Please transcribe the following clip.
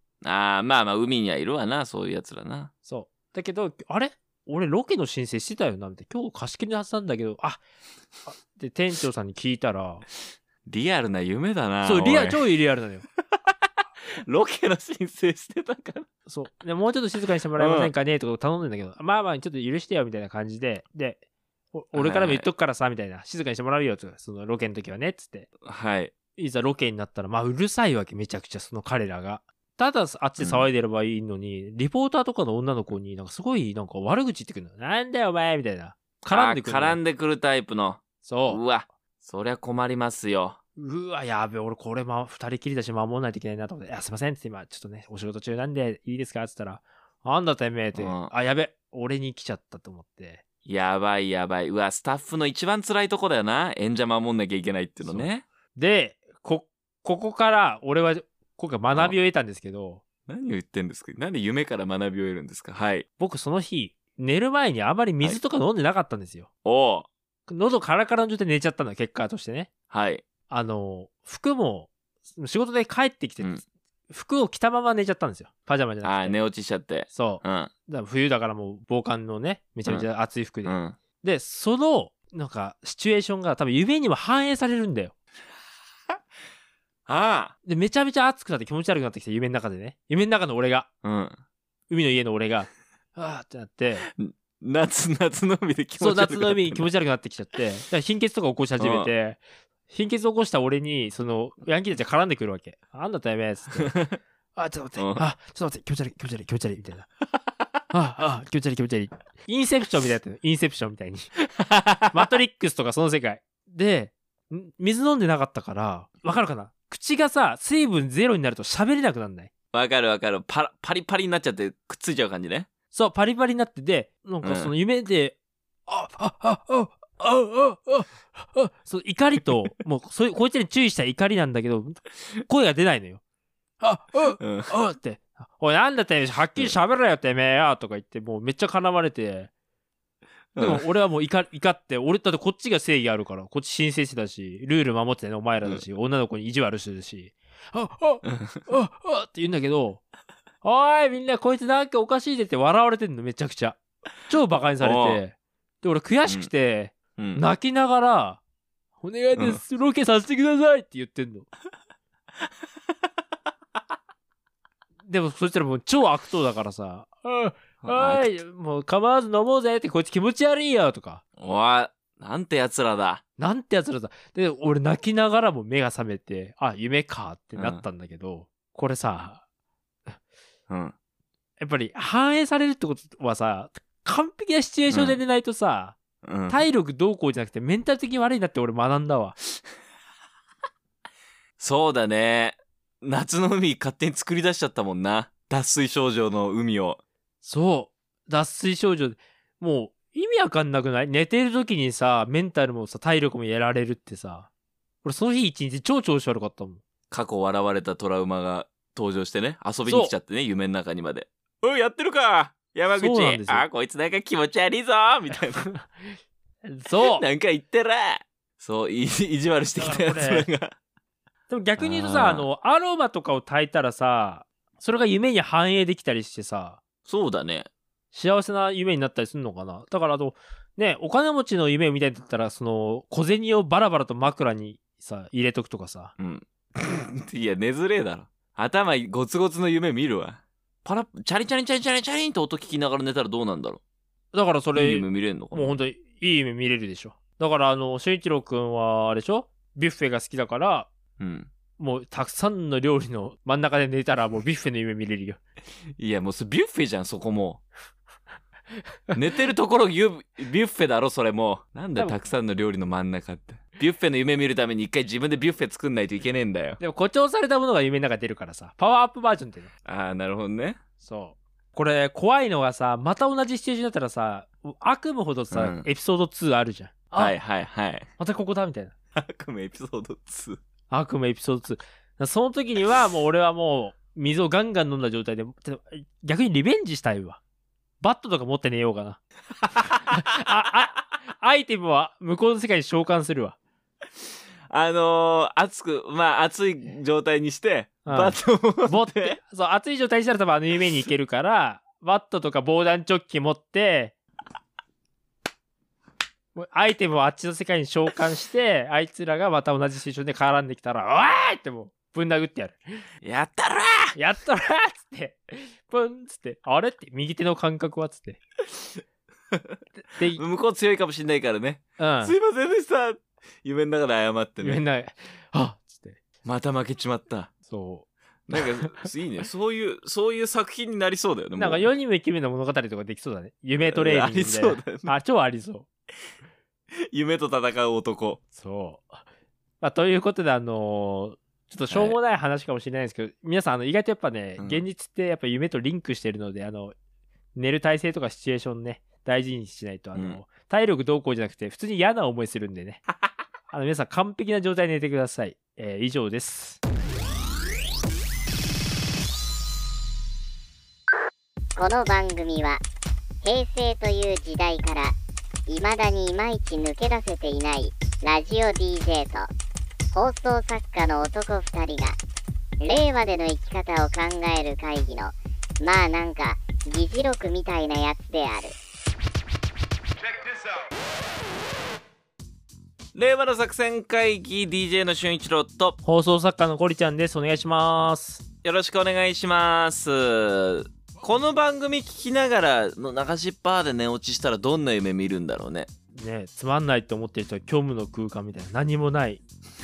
ああ、まあまあ、海にはいるわな、そういうやつらな。そう。だけど、あれ俺ロケの申請してたよなみたいな。今日貸し切りのはずなんだけど、ああで、店長さんに聞いたら、リアルな夢だな。そう、リアおル、い超リアルなのよ。ロケの申請してたから。そう。でもうちょっと静かにしてもらえませんかねとか頼んでんだけど、まあまあ、ちょっと許してよ、みたいな感じで、で、お俺からも言っとくからさ、みたいな、静かにしてもらうよ、とか、そのロケの時はね、っつって。はい。いざロケになったら、まあ、うるさいわけ、めちゃくちゃ、その彼らが。ただ、あっちで騒いでればいいのに、リポーターとかの女の子に、なんかすごい、なんか悪口言ってくるの。なんだよ、お前みたいな。絡んでくるあの。ー絡んでくるタイプの。うそわ、そりゃ困りますよ。う。うわ、やべえ、俺これ、ま、二人きりだし守んないといけないなと思って、いや、すいませんって今、ちょっとね、お仕事中なんで、いいですかって言ったら、なんだてめえって、うんあ、やべえ、俺に来ちゃったと思って。やばいやばい。うわ、スタッフの一番辛いとこだよな。演者守んなきゃいけないっていうのね。で、こ、ここから、俺は、今回学びを得たんですけど、何を言ってんですかなんで夢から学びを得るんですかはい。僕その日、寝る前にあまり水とか飲んでなかったんですよ。おう喉カラカラの状態で寝ちゃったの、結果としてね。はい。あの、服も、仕事で帰ってきて、うん服を着たまま寝ちゃったんですよ。パジャマじゃあなくーて。寝落ちしちゃって。そう。うん。だから冬だからもう防寒のね、めちゃめちゃ暑い服で。うん。で、その、なんか、シチュエーションが多分夢にも反映されるんだよ。あで、めちゃめちゃ暑くなって気持ち悪くなってきて、夢の中でね。夢の中の俺が、あうん。海の家の俺が、 あーってな って、夏、夏の海で気持ちそ悪う、かった夏の海気持ち悪くなってきちゃって、だから貧血とか起こし始めて、貧血起こした俺に、その、ヤンキーたちが絡んでくるわけ。あんだったらやめえっつって。あ、ちょっと待って、うんあ、ちょっと待って、気持ち悪い、気持ち悪い、気持ち悪い、みたいな。あ、あ、気持ち悪い、気持ち悪い。インセプションみたいなやつ、インセプションみ たいに。マトリックスとかその世界。で、ん水飲んでなかったから、わかるかな口がさ、水分ゼロになると喋れなくなんないわかるわかる。パラパリパリになっちゃってくっついちゃう感じね。そう、パリパリになってて、なんかその夢で、あ、あ、あ、あ、あ、あ、あ、あ、そう、怒りと、もう、そういう、こいつらに注意したい怒りなんだけど、声が出ないのよ。あ、あ、うん。あって、おい、なんだってめえ、はっきり喋れよ、てめえよ、とか言って、もうめっちゃ絡まれて、でも俺はもう怒怒って、俺だってこっちが正義あるから、こっち申請してたし、ルール守ってたのお前らだし、女の子に意地悪してるし、あ、あ、あ、あって言うんだけど、おい、みんなこいつなんかおかしいでって笑われてんの、めちゃくちゃ。超バカにされおて。で、俺悔しくて、うん。泣きながら、お願いです、ロケさせてくださいって言ってんの。 でも、そしたらもう超悪党だからさ、おい、もう構わず飲もうぜって、こいつ気持ち悪いよとか。おい、なんてやつらだ。なんてやつらだ。で、俺泣きながらも目が覚めて、あ、夢かってなったんだけど、これさ、うん。やっぱり反映されるってことはさ、完璧なシチュエーションで寝ないとさ、うん、体力どうこうじゃなくてメンタル的に悪いなって俺学んだわ。そうだね。夏の海勝手に作り出しちゃったもんな。脱水症状の海を。そう。脱水症状。もう意味わかんなくない寝てる時にさ、メンタルもさ、体力もやられるってさ。俺その日一日超調子悪かったもん。過去笑われたトラウマが登場してね。遊びに来ちゃってね、夢の中にまで。おい、やってるか山口そうなんですよあ、こいつなんか気持ち悪いぞみたいな。そう。 なんか言ってらそう、い 意地悪してきたやつらが。でも逆に言うとさ、ああーの、アロマとかを炊いたらさ、それが夢に反映できたりしてさ、そうだね。 幸せな夢になったりするのかなだからあとねお金持ちの夢みたいだったらその小銭をバラバラと枕にさ入れとくとかさうん。いや、寝づれえだろ。頭ゴツゴツの夢見るわ。パラ、チャリチャリチャリチャリチャリンって音聞きながら寝たらどうなんだろ。だからそういいれ夢見れんのかなもう本当にいい夢見れるでしょだからあの俊一郎くんはあれでしょビュッフェが好きだからうん。もうたくさんの料理の真ん中で寝たらもうビュッフェの夢見れるよいや、もうそれビュッフェじゃん、そこもう。寝てるところビュビュッフェだろ、それもう。なんだよ多分たくさんの料理の真ん中って。ビュッフェの夢見るために一回自分でビュッフェ作んないといけねえんだよ。でも誇張されたものが夢の中に出るからさ、パワーアップバージョンっていうの。ああ、なるほどね。そう。これ怖いのがさ、また同じシチュエーションだったらさ、悪夢ほどさ、うんエピソード2あるじゃん。あ、はいはいはい。またここだみたいな。悪夢エピソード2。悪夢エピソード2だからその時にはもう俺はもう水をガンガン飲んだ状態でてか逆にリベンジしたいわバットとか持って寝よう かなああアイテムは向こうの世界に召喚するわあのー、熱く、まあ熱い状態にして、うんバットを持持っってて、そう熱い状態にしたら多分あの夢に行けるからバットとか防弾チョッキ持ってもうアイテムをあっちの世界に召喚してあいつらがまた同じシチュエーションで絡んできたら「おい!」ってもうぶん殴ってやるやったらやったらーっつって、プンっつって、あれって、右手の感覚はっつって。で、で 向こう強いかもしんないからね。うすん。いませんでした夢の中で謝ってみんね。な、あっつって。また負けちまった。そなんか、いいね。そういう、そういう作品になりそうだよね。う。もうなんか世にも奇妙な物語とかできそうだね。夢トレーニングありみたいそな。うだよね。あ、超ありそう。夢と戦う男。そう。まあ、ということで、あのーちょっとしょうもない話かもしれないですけど、皆さん、あの、意外とやっぱね、うん現実ってやっぱ夢とリンクしてるので、あの、寝る体勢とかシチュエーションね、大事にしないと、あの、うん体力どうこうじゃなくて、普通に嫌な思いするんで ね。あの、皆さん、完璧な状態で寝てください。えー以上です。この番組は平成という時代から未だにいまいち抜け出せていないラジオ DJ と放送作家の男2人が令和での生き方を考える会議のまあなんか議事録みたいなやつである。令和の作戦会議 DJ の俊一郎と、放送作家のコリちゃんです。お願いします。よろしくお願いします。この番組聞きながらの流しっぱで寝落ちしたらどんな夢見るんだろうね。ね、つまんないと思ってる人は虚無の空間みたいな、何もない、